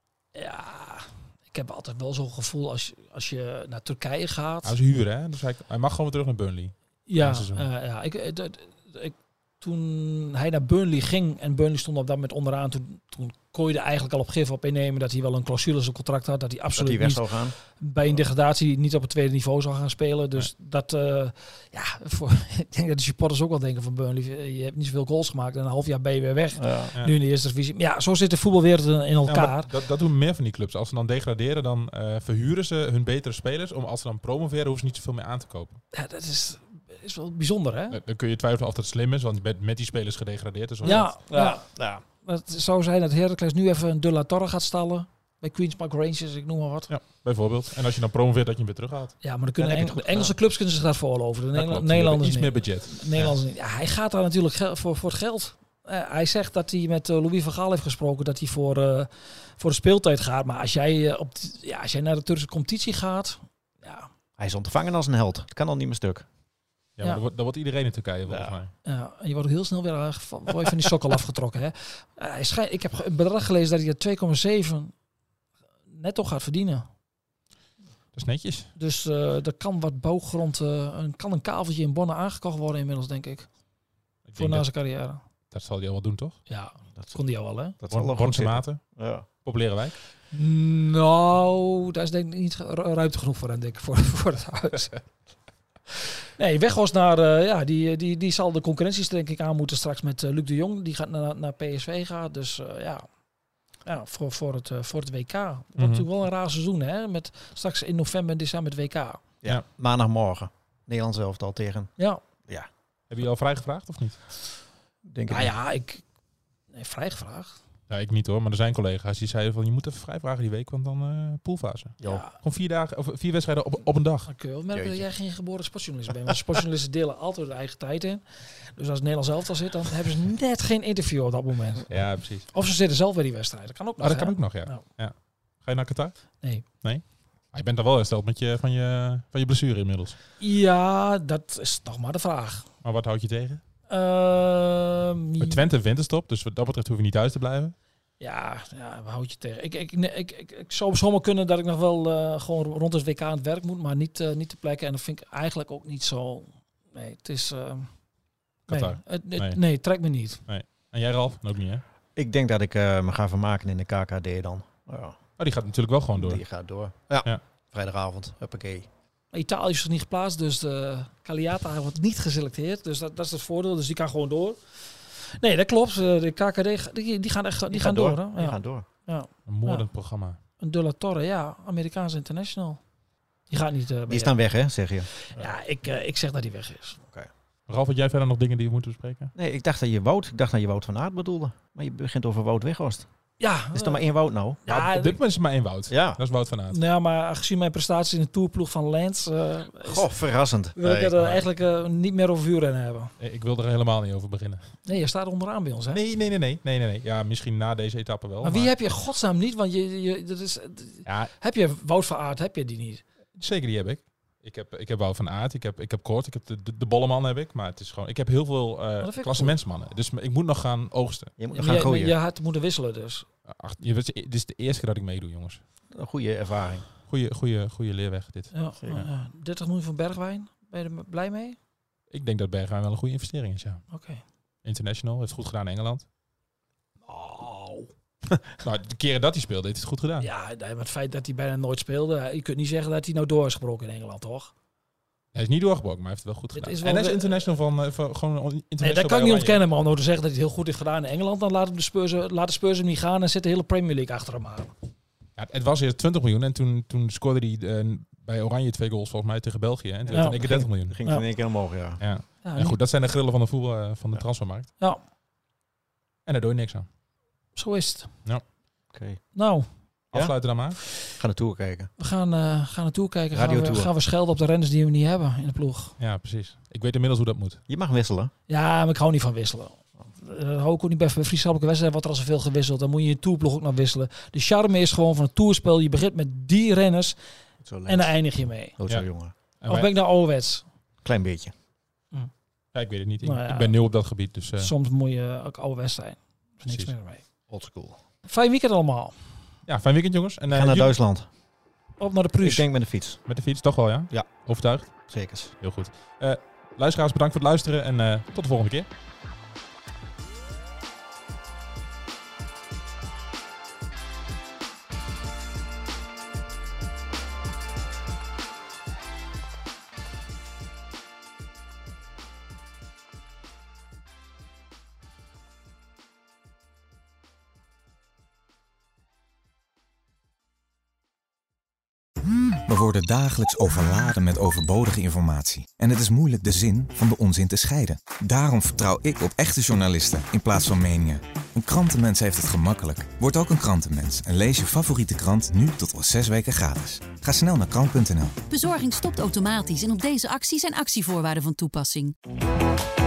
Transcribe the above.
Ja, ik heb altijd wel zo'n gevoel als je, als je naar Turkije gaat. Hij is huren, hè? Dus hij, hij mag gewoon weer terug naar Burnley. Ja, eh, ja ik, eh, ik, toen hij naar Burnley ging en Burnley stond op dat moment onderaan, toen, toen kon je er eigenlijk al op gif op innemen dat hij wel een clausule in zijn contract had, dat hij Dat absoluut hij niet zou gaan. bij een degradatie niet op het tweede niveau zou gaan spelen. Dus dat, eh, ja, voor, ik denk dat de supporters ook wel denken van Burnley, eh, je hebt niet zoveel goals gemaakt en een half jaar ben je weer weg. Ja. Ja. Nu in de eerste divisie. Maar Ja, zo zit de voetbalwereld in in Ja, maar elkaar. dat, dat doen meer van die clubs. Als ze dan degraderen, dan eh, verhuren ze hun betere spelers. Om als ze dan promoveren, hoeven ze niet zoveel meer aan te kopen. Ja, dat is, is wel bijzonder, hè? Dan kun je twijfelen of dat slim is, want met, met die spelers gedegradeerd is. of Ja, niet. ja. ja. Het zou zijn dat Heracles nu even een De La Torre gaat stallen. Bij Queen's Park Rangers, ik noem maar wat. Ja, bijvoorbeeld. En als je dan promoveert, dat je hem weer terughaalt. Ja, maar dan kunnen Dan heb Eng- je het goed de Engelse clubs kunnen zich dat veroorloven. De Dat Nederla- klopt. Die hebben Nederlanders Iets meer niet. budget. Nederlanders niet. Ja, hij gaat daar natuurlijk voor, voor het geld. Eh, hij zegt dat hij met eh, Louis van Gaal heeft gesproken dat hij voor, eh, voor de speeltijd gaat. Maar als jij, op ja, als jij naar de Turkse competitie gaat, ja, Hij is ontvangen als een held. Het kan al niet meer stuk. Ja, maar Ja. dat, wordt, dat wordt iedereen in Turkije volgens Ja. mij. ja, en je wordt ook heel snel weer eh, van, word je van die sokkel afgetrokken. Hè? Eh, hij schijnt, ik heb een bedrag gelezen dat hij er 2,7 netto gaat verdienen. Dat is netjes. Dus eh er kan wat bouwgrond, eh, een, kan een kaveltje in Bonne aangekocht worden inmiddels, denk ik. Ik Voor denk na dat, zijn carrière. dat zal hij al wel doen, toch? Ja, Dat, kon die al wel, hè? dat zal wel goed maten, Ja. populaire wijk. Nou, daar is denk ik niet ru- ruimte genoeg voor, denk ik, voor, voor het huis. Nee, Weghorst naar, eh, ja, die, die, die zal de concurrenties denk ik aan moeten straks met eh, Luc de Jong. Die gaat naar, naar PSV gaan, dus eh, ja, ja voor, voor, het, eh, voor het WK. Wordt natuurlijk wel een raar seizoen, hè? Met straks in november en december het WK. Ja. Ja. Maandagmorgen. Nederlands elftal tegen. Ja, Heb je al vrijgevraagd of niet? Denk ik. nou ja, ik... Nee, vrijgevraagd. Ja, ik niet hoor, maar er zijn collega's die zeiden van je moet even vrijvragen die week, want dan eh poolfase. Ja, Gewoon vier dagen of vier wedstrijden op, op een dag. wel merken dat jij geen geboren sportjournalist bent. Want sportjournalisten delen altijd hun eigen tijd in. Dus als het Nederlands elftal zit, dan hebben ze net geen interview op dat moment. Ja, precies. Of ze zitten zelf bij die wedstrijd. Dat kan ook nog. Maar dat hè? kan ook nog, ja. Nou. ja. Ga je naar Qatar? Nee. Ah, je bent daar wel hersteld met je, van, je, van je blessure inmiddels. Ja, dat is nog maar de vraag. Maar wat houd je tegen? Ehm, Met Twente winterstop, dus wat dat betreft hoef je niet thuis te blijven. Ja, ja, houd je tegen? Ik, ik, nee, ik, ik, ik zou zomaar kunnen dat ik nog wel eh, gewoon rond het WK aan het werk moet, maar niet, eh, niet te plekken. En dat vind ik eigenlijk ook niet zo. Nee, het is. eh, nee, Qatar. het, het- Nee. nee. trek me niet. En jij Ralf? Ook niet hè? Ik denk dat ik eh, me ga vermaken in de KKD dan. Ja. Oh, die gaat natuurlijk wel gewoon door. Die gaat door. Ja. Ja. Vrijdagavond. Huppakee. Italië is er niet geplaatst, dus de Caliata wordt niet geselecteerd. Dus dat, dat is het voordeel. Dus die kan gewoon door. Nee, dat klopt. Eh, De KKD, die, die gaan echt die, gaan door. hè? Die Ja. gaan door. Ja. Een moordend programma. Een De La Torre, ja. Amerikaans International. Die gaat niet... eh, Die is dan weg, hè, zeg je? Ja, ik, eh, ik zeg dat hij weg is. Ralf, had jij verder nog dingen die we moeten bespreken? Nee, ik dacht dat je Wout, ik dacht dat je Wout van Aert bedoelde. Maar je begint over Wout Weghorst. Ja, Is er maar één woud nou? ja, Nou, op dit moment is het maar één Wout. Ja. Dat is Wout van Aert. nou ja, maar gezien mijn prestaties in de tourploeg van Lens, eh, Goh, verrassend. wil ik het er maar- eigenlijk eh, niet meer over vuurrennen hebben. Eh, Ik wil er helemaal niet over beginnen. Nee, je staat onderaan bij ons, hè? Nee, nee, nee, nee, nee, nee, nee. Ja, misschien na deze etappe wel. maar wie heb je godsnaam niet? Want je, je, dat is, Ja, heb je Wout van Aert, heb je die niet? zeker die heb ik. Ik heb, ik heb Wout van Aert, ik heb, ik heb Kort, ik heb de, de, de Bolleman heb ik. Maar het is gewoon, ik heb heel veel dat eh ik klassementsmannen. Dus ik moet nog gaan oogsten. Je moet nog gaan gooien. je had moeten wisselen dus. Ach, je weet, dit is de eerste keer dat ik meedoe, jongens. Een goede ervaring. Goeie, goeie, goeie leerweg dit. Ja, Zeker. nou ja, 30 miljoen van Bergwijn. Ben je er blij mee? Ik denk dat Bergwijn wel een goede investering is, ja. Oké. International, heeft goed gedaan in Engeland. Oh. Nou, de keren dat hij speelde, heeft hij het goed gedaan. Ja, maar het feit dat hij bijna nooit speelde. Je kunt niet zeggen dat hij nou door is gebroken in Engeland, toch? Hij is niet doorgebroken, maar hij heeft het wel goed gedaan. is wel en hij is international van, eh, van gewoon international Nee, dat kan ik niet ontkennen. Maar om nou te zeggen dat hij het heel goed heeft gedaan in Engeland, dan laten de Spurs, laat de Spurs hem niet gaan en zit de hele Premier League achter hem aan. Ja, het was eerst 20 miljoen en toen, toen scoorde hij eh, bij Oranje twee goals volgens mij tegen België. En toen Ja. werd het in één keer 30 miljoen. Dat ging Ja. in één keer omhoog, ja. Ja. Ja, En goed, dat zijn de grillen van de voetbal eh, van de Ja. transfermarkt. Ja, En daar doe je niks aan. Zo is het. Oké. Nou, Ja? Afsluiten dan maar. Ga naartoe kijken. we gaan, eh gaan naartoe kijken. Gaan we, gaan we schelden op de renners die we niet hebben in de ploeg. Ja, precies. Ik weet inmiddels hoe dat moet. Je mag wisselen. Ja, maar ik hou niet van wisselen. Dat hou ik ook niet bij bij vriendschappelijke wedstrijden. Wordt er al zoveel gewisseld. Dan moet je je tourploeg ook nog wisselen. De charme is gewoon van het toerspel. Je begint met die renners en daar eindig je mee. Oh, zo Ja. jongen. En Of ben ik nou ouderwets? Klein beetje. ja, ik weet het niet. Ik, Nou ja. ik ben nieuw op dat gebied. Dus, eh, Soms moet je ook ouderwets zijn. Er is niks meer mee. Old school. Fijn weekend allemaal. ja, fijn weekend jongens. En, eh, Ga naar jullie- Duitsland. Op naar de Ik Pruis. denk met de fiets. Met de fiets, toch wel ja? Ja. Overtuigd? Zeker. Heel goed. Eh, luisteraars, bedankt voor het luisteren en eh, tot de volgende keer. Dagelijks overladen met overbodige informatie. En het is moeilijk de zin van de onzin te scheiden. Daarom vertrouw ik op echte journalisten in plaats van meningen. Een krantenmens heeft het gemakkelijk. Word ook een krantenmens en lees je favoriete krant nu tot al zes weken gratis. Ga snel naar krant.nl. Bezorging stopt automatisch en op deze actie zijn actievoorwaarden van toepassing.